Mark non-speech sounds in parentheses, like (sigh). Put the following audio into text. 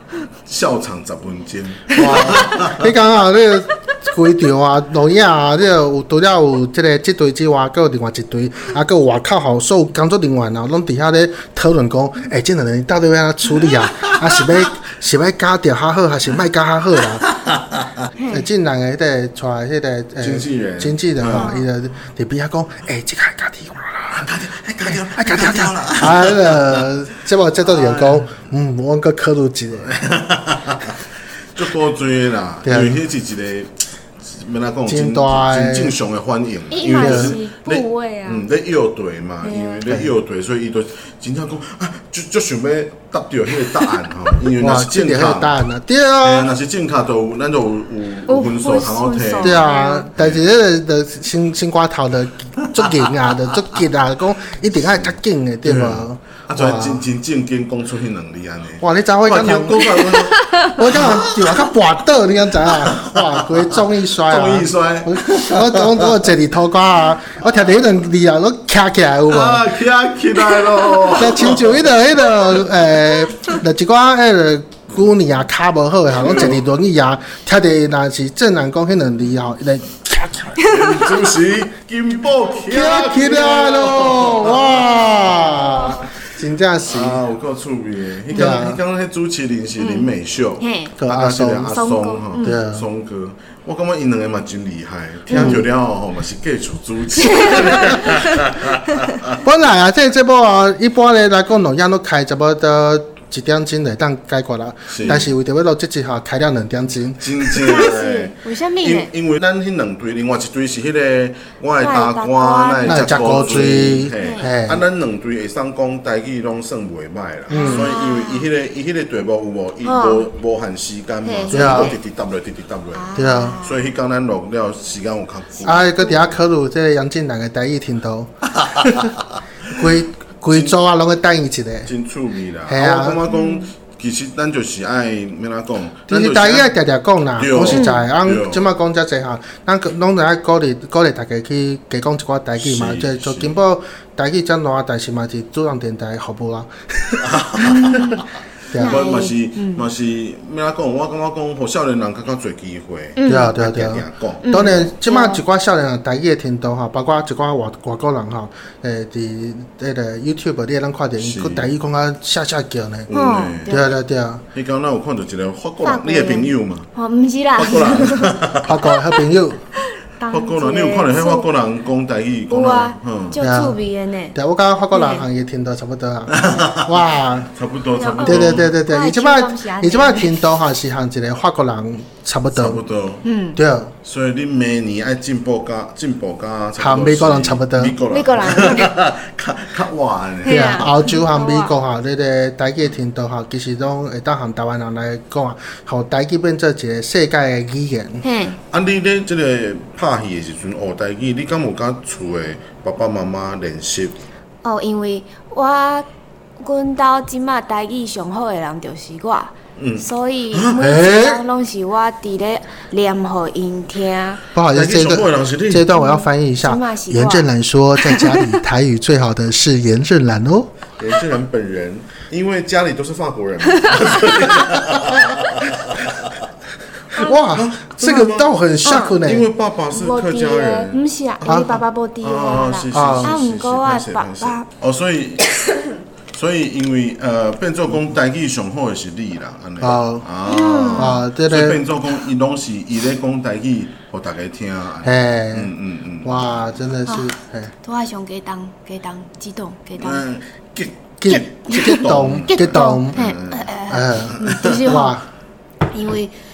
笑场十分钟，哇！你讲啊，你规场啊，录影啊，你有除了有即个即队之外，还有另外一队，啊，还有外口吼所有工作人员啊，拢伫遐咧讨论讲，诶，即两个人到底要安怎处理啊？啊，是要是要加着较好，还是莫加较好啦？诶，即两个迄个出来迄个呃 (laughs) 经纪人啊经纪人吼，伊就伫边遐讲，诶，即个家己我啦。哎，搞掉，哎，搞掉了。啊，迄个节目制作人 (laughs) 哎讲，嗯，我搁考虑一下。足古锥的啦，因对啊为迄是一个，要哪讲，真大的真正常的反应，伊因为嘛就是部位啊嗯，咧摇队嘛，因为咧摇队，所以伊就真正讲啊，就就想要答到迄个答案 (laughs) 吼，因为若哇，是这正个很答确，案啊，对哎，啊，若是正确都有，咱就有有有分数通好有分数摕对。啊。但是迄个就新新瓜头就足硬啊，就足急啊，讲一定爱较紧的，对无？啊，就真真正经讲出迄两字安尼。哇，你知我我讲听，讲到我 (laughs) 我讲就话较跋倒，你敢知啊？哇，规综艺摔啊！中意衰，我我我坐伫土瓜啊，我听到迄两字啊，我徛起来有无？啊， (laughs) 起来起来咯， (laughs) 呃就亲像迄个迄个诶，就一寡迄个骨年啊、骹无好诶，吼，拢坐伫轮椅啊，听着若是正人讲迄两字吼，伊来主席金宝起跳起来咯，哇！真正是，啊，有够趣味的。迄对啊刚迄刚迄主持人是林美秀，嘿，个啊阿松是，阿松松嗯哥哈，对啊松哥，我感觉因两个嘛真厉害，听着了吼嘛嗯是继续主持。本来啊，这个节目啊，一般咧来讲，两样都开差不多一点钟来当解决啦。是但是为着要录这集哈，开了两点钟。 (laughs) 真正的，为什么呢因因为咱迄两队，另外一队是迄个我的大我官，的大官水嘿嘿，啊，咱两队会上讲台语拢算袂歹啦，嗯所以因为伊迄个伊迄个题目有无，伊哦无无限时间嘛，嘿所以对我啊直直答落，直直答落，对啊，所以迄工咱录了时间有较久。啊，搁伫遐考虑这个杨进南的台语听到，规规组啊拢会等伊一个。真趣味啦！嘿啊啊我感觉讲，其实咱就是爱要哪讲，咱其就实是台语爱也常常讲啦，对讲实在的，对咱即摆讲遮济哈，咱拢在鼓励鼓励大家去加讲一寡台语嘛是。就就是根本台语遮烂，但是嘛是主人电台服务啦。对啊我嘛是嘛是要哪讲，我感觉讲，互少年人更较侪机会，对啊对啊对啊定定讲。当然，即马一寡少年人台语的听众吼，包括一寡外外国人吼，诶，伫迄个 YouTube 你会当看着是因讲台语讲啊下下叫呢。有呢嗯对啊对啊对啊，迄天咱有看到一个法国法人，国你人的朋友嘛？哦，毋是啦，法国的好朋友，当法国人，一你个有看到迄法国人讲台语？有啊讲哪，就趣味的呢。对啊，我感觉法国人行业听到差不多啊。 (laughs) 哇！差不多，差不多，对对对，对对，我你也即希摆望是安尼你即摆听到吼是和一个法国人差不差不多，多。嗯对，啊所以你每年爱进步加进步加，和美国人差不多美国人，美国人 (laughs) 较较晚的。对啊，嘿啊澳洲和美国啊吼，你个台语的听到吼，其实拢会当和台湾人来讲啊，互台语变做一个世界的语言。嘿，啊，你咧即个拍戏的时阵学台语，哦你敢有甲厝的爸爸妈妈练习？哦，因为我阮兜即马台语上好的人就是我，嗯所以啊每一项拢是我伫咧念互因听。不好意思，台这语上好的人个是你这一段我要翻译一下嗯这嘛。习惯严正兰说，在家里台语最好的是严正兰哦。连这人本人，因为家里都是法国人嘛，啊哇， (laughs) 啊这个倒很 shock 因为呢。爸爸是无客伫家咧，人。毋是啊，因为爸爸无伫咧啊啦。是是啊是毋是，过我拍摄爸拍摄爸哦，所以所以因为呃，变做讲台语上好的是你啦，安尼哦啊，啊，对所以变对，做讲伊拢是伊咧讲台语，互大家听。哎，嗯嗯嗯，哇，真的是，哎，拄啊上加重加重激动加重，嗯，激激激动激动，嘿，哎嗯，就是吼哇。，因为